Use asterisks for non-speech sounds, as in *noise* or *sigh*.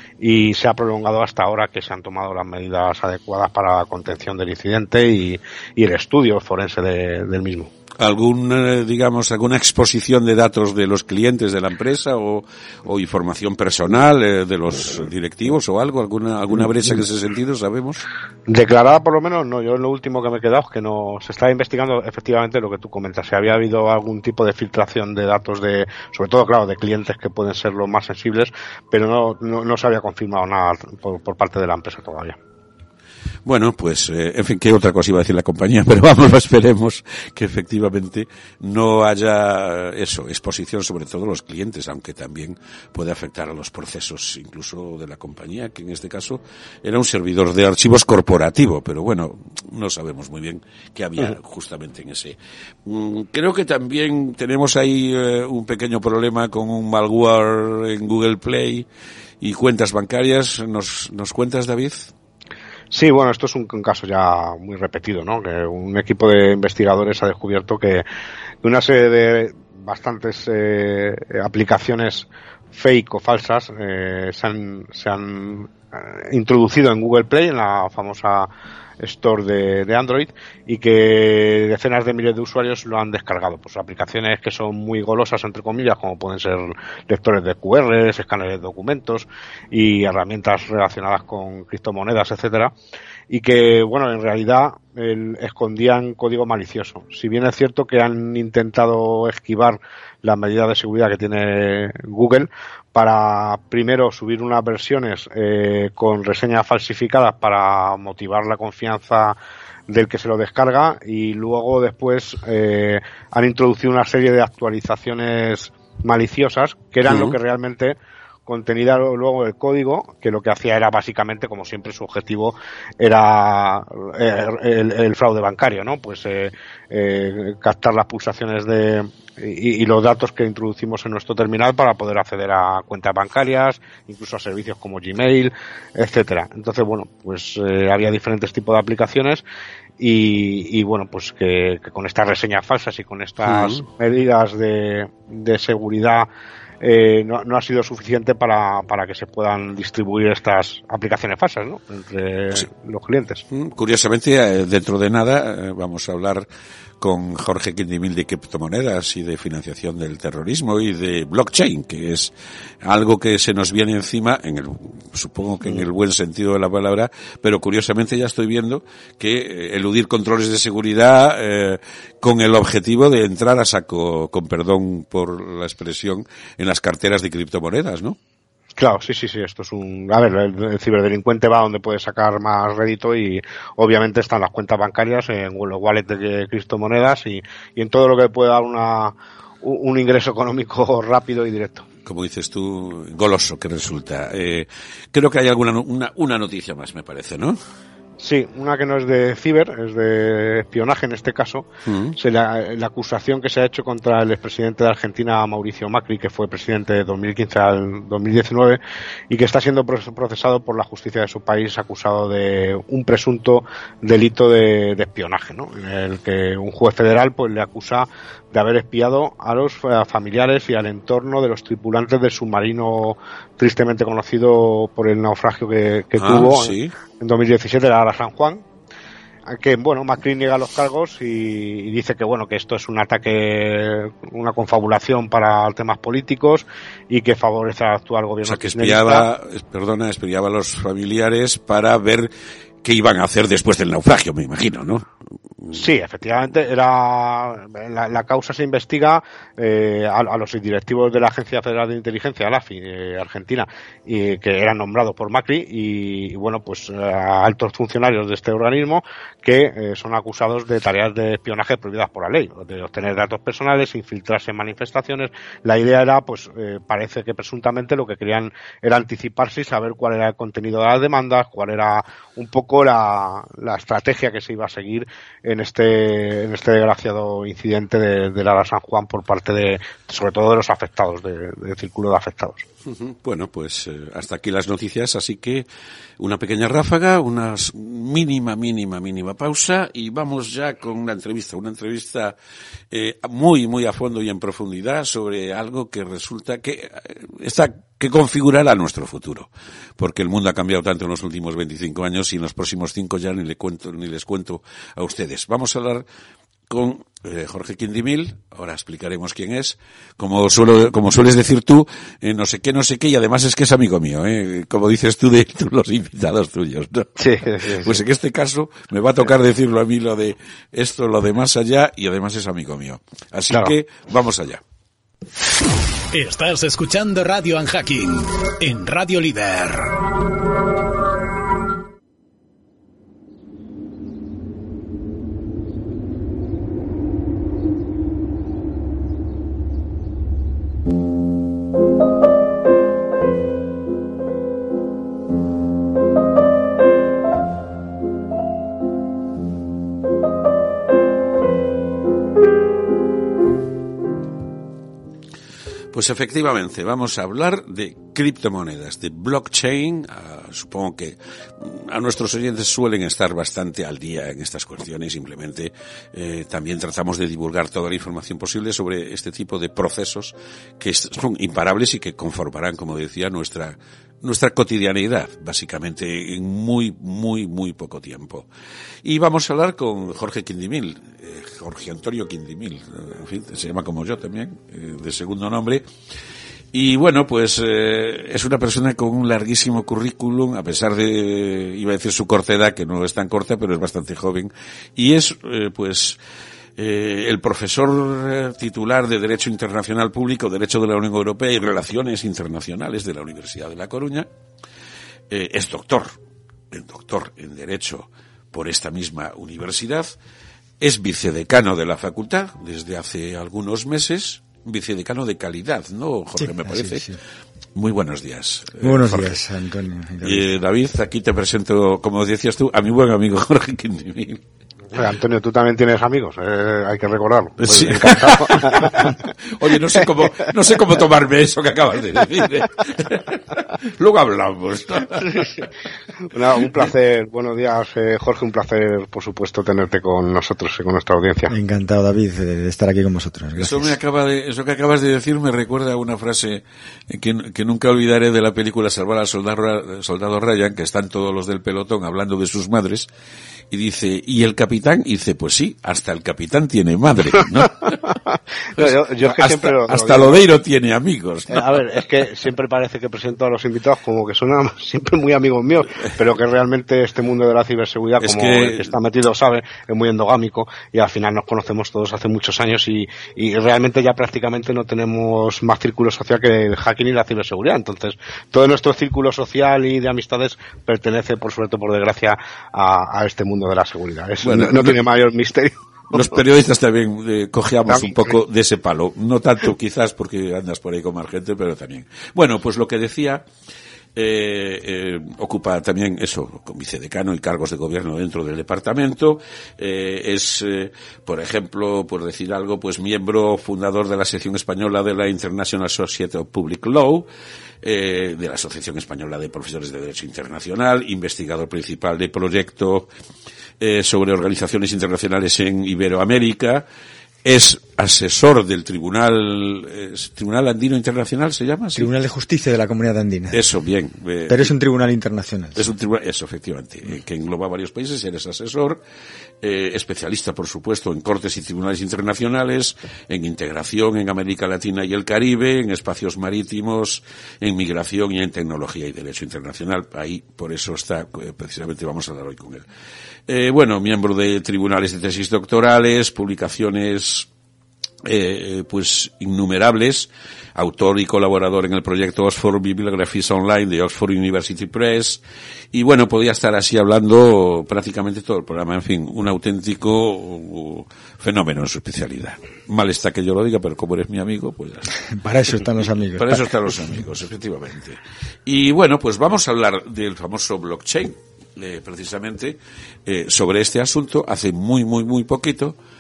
y se ha prolongado hasta ahora que se han tomado las medidas adecuadas para la contención del incidente y, el estudio forense del mismo algún, eh, digamos, alguna exposición de datos de los clientes de la empresa o, información personal eh, de los directivos o algo, alguna, alguna brecha en ese sentido, sabemos? Declarada por lo menos, no. Yo lo último que me he quedado es que no se está investigando efectivamente lo que tú comentas. Si había habido algún tipo de filtración de datos de, sobre todo, claro, de clientes que pueden ser los más sensibles, pero no, no, no se había confirmado nada por parte de la empresa todavía. Bueno, pues, eh, en fin, ¿qué otra cosa iba a decir la compañía? *laughs* Pero vamos, esperemos que efectivamente no haya eso, exposición sobre todo a los clientes, aunque también puede afectar a los procesos incluso de la compañía, que en este caso era un servidor de archivos corporativo, pero bueno, no sabemos muy bien qué había justamente en ese. Mm, creo que también tenemos ahí eh, un pequeño problema con un malware en Google Play y cuentas bancarias. ¿Nos, nos cuentas, David? Sí, bueno, esto es un, caso ya muy repetido, ¿no? Que un equipo de investigadores ha descubierto que una serie de bastantes eh, aplicaciones fake o falsas eh, se han, se han eh, introducido en Google Play, en la famosa Store de, Android y que decenas de miles de usuarios lo han descargado. Pues aplicaciones que son muy golosas, entre comillas, como pueden ser lectores de QR, escáneres de documentos y herramientas relacionadas con criptomonedas, etcétera, y que, bueno, en realidad escondían código malicioso. Si bien es cierto que han intentado esquivar las medidas de seguridad que tiene Google, para primero subir unas versiones eh, con reseñas falsificadas para motivar la confianza del que se lo descarga y luego después eh, han introducido una serie de actualizaciones maliciosas que eran lo que realmente contenida luego el código, que lo que hacía era básicamente, como siempre, su objetivo era eh, el, fraude bancario, ¿no? Pues eh, eh, captar las pulsaciones de y, los datos que introducimos en nuestro terminal para poder acceder a cuentas bancarias, incluso a servicios como Gmail, etcétera. Entonces, bueno, pues había diferentes tipos de aplicaciones y, bueno, pues que, con estas reseñas falsas y con estas medidas de, de seguridad eh, no, no, ha sido suficiente para, para que se puedan distribuir estas aplicaciones falsas ¿no? entre los clientes. Mm, curiosamente, eh, dentro de nada eh, vamos a hablar con Jorge Quindimil de criptomonedas y de financiación del terrorismo y de blockchain, que es algo que se nos viene encima, en el, supongo que en el buen sentido de la palabra, pero curiosamente ya estoy viendo que eh, eludir controles de seguridad eh, con el objetivo de entrar a saco, con perdón por la expresión, en las carteras de criptomonedas, ¿no? Claro, sí, sí, sí, esto es un... A ver, el, ciberdelincuente va donde puede sacar más rédito y obviamente están las cuentas bancarias en los wallets de criptomonedas y, y en todo lo que puede dar una, un ingreso económico *laughs* rápido y directo. Como dices tú, goloso que resulta. Eh, creo que hay alguna una, una noticia más, me parece, ¿no? Sí, una que no es de ciber, es de espionaje en este caso. Mm. la, acusación que se ha hecho contra el expresidente de Argentina, Mauricio Macri, que fue presidente de 2015 al 2019 y que está siendo procesado por la justicia de su país acusado de un presunto delito de, espionaje, ¿no? En el que un juez federal pues le acusa de haber espiado a los familiares y al entorno de los tripulantes del submarino tristemente conocido por el naufragio que, ah, tuvo en, 2017, la San Juan, que bueno Macri niega los cargos y, dice que bueno que esto es un ataque una confabulación para temas políticos y que favorece al actual gobierno o sea que espiaba perdona espiaba a los familiares para ver qué iban a hacer después del naufragio me imagino no Sí, efectivamente, era la, causa se investiga eh, a, los directivos de la Agencia Federal de Inteligencia, la AFI, de Argentina, y, que eran nombrados por Macri, y, bueno, pues eh, a altos funcionarios de este organismo que eh, son acusados de tareas de espionaje prohibidas por la ley, de obtener datos personales, infiltrarse en manifestaciones. La idea era, pues, parece que presuntamente lo que querían era anticiparse y saber cuál era el contenido de las demandas, cuál era un poco la, la estrategia que se iba a seguir en este, en este desgraciado incidente de, de San Juan por parte de, sobre todo de los afectados, del círculo de afectados. Bueno, pues eh, hasta aquí las noticias, así que una pequeña ráfaga, una mínima, mínima, mínima pausa y vamos ya con una entrevista, una entrevista eh, muy, muy a fondo y en profundidad sobre algo que resulta que eh, está que configurará nuestro futuro, porque el mundo ha cambiado tanto en los últimos 25 años y en los próximos cinco ya ni le cuento ni les cuento a ustedes. Vamos a hablar con eh, Jorge Quindimil, ahora explicaremos quién es, como suelo, como sueles decir tú, eh, no sé qué, no sé qué, y además es que es amigo mío, eh, como dices tú de *laughs* los invitados tuyos, ¿no? Sí, Pues en este caso me va a tocar decirlo a mí lo de esto, lo de más allá, y además es amigo mío. Así que vamos allá. Estás escuchando Radio Hacking en Radio Líder. Pues efectivamente, vamos a hablar de criptomonedas, de blockchain. Ah, supongo que mm, a nuestros oyentes suelen estar bastante al día en estas cuestiones. Simplemente eh, también tratamos de divulgar toda la información posible sobre este tipo de procesos que son imparables y que conformarán, como decía, nuestra nuestra cotidianidad, básicamente, en muy, muy, muy poco tiempo. Y vamos a hablar con Jorge Quindimil, eh, Jorge Antonio Quindimil, en fin, se llama como yo también, eh, de segundo nombre. Y bueno, pues eh, es una persona con un larguísimo currículum, a pesar de, iba a decir su corta edad, que no es tan corta, pero es bastante joven. Y es, pues, eh, el profesor eh, titular de Derecho Internacional Público, Derecho de la Unión Europea y Relaciones Internacionales de la Universidad de La Coruña, eh, es doctor, el doctor en Derecho por esta misma universidad, es vicedecano de la facultad desde hace algunos meses, vicedecano de calidad, ¿no, Jorge? me parece. Muy buenos días. Muy buenos días, Antonio. Y, David, aquí te presento, como decías tú, a mi buen amigo *laughs* Jorge Quindimil. Antonio, tú también tienes amigos, eh, hay que recordarlo. Sí. *laughs* Oye, no sé cómo, no sé cómo tomarme eso que acabas de decir. ¿eh? *laughs* Luego hablamos. *laughs* un placer, buenos días, eh, Jorge, un placer, por supuesto, tenerte con nosotros y con nuestra audiencia. Encantado, David, de estar aquí con vosotros. Eso me acaba de, eso que acabas de decir me recuerda a una frase que, que nunca olvidaré de la película Salvar al soldado, soldado Ryan, que están todos los del pelotón hablando de sus madres y dice, ¿y el capitán? Y dice, pues sí, hasta el capitán tiene madre, ¿no? hasta, Lodeiro tiene amigos. Eh, a ver, es que siempre parece que presento a los invitados como que son *laughs* siempre muy amigos míos, pero que realmente este mundo de la ciberseguridad, como que... está metido sabe, es muy endogámico y al final nos conocemos todos hace muchos años y, y realmente ya prácticamente no tenemos más círculo social que el hacking y la ciberseguridad. Entonces, todo nuestro círculo social y de amistades pertenece, por suerte, por desgracia, a este mundo de la seguridad. no, tiene mayor misterio. Los periodistas también eh, cojeamos un poco de ese palo. No tanto quizás porque andas por ahí con más gente, pero también. Bueno, pues lo que decía, eh, eh, ocupa también eso, con vicedecano y cargos de gobierno dentro del departamento. es, por ejemplo, por decir algo, pues miembro fundador de la sección española de la International Society of Public Law. De la Asociación Española de Profesores de Derecho Internacional, investigador principal de proyecto eh, sobre organizaciones internacionales en Iberoamérica, es asesor del Tribunal Tribunal Andino Internacional se llama Tribunal de Justicia de la Comunidad Andina. Eso bien eh, pero es un tribunal internacional. es un tribunal eso efectivamente eh, que engloba varios países eres asesor eh, especialista por supuesto en cortes y tribunales internacionales en integración en América Latina y el Caribe en espacios marítimos en migración y en tecnología y derecho internacional. Ahí por eso está precisamente vamos a hablar hoy con él. Bueno miembro de tribunales de tesis doctorales publicaciones eh, pues innumerables, autor y colaborador en el proyecto Oxford Bibliographies Online de Oxford University Press, y bueno, podía estar así hablando prácticamente todo el programa, en fin, un auténtico fenómeno en su especialidad. Mal está que yo lo diga, pero como eres mi amigo, pues... *laughs* Para eso están los amigos. Para eso están los amigos, efectivamente. Y bueno, pues vamos a hablar del famoso blockchain, eh, precisamente, eh, sobre este asunto, hace muy, muy, muy poquito,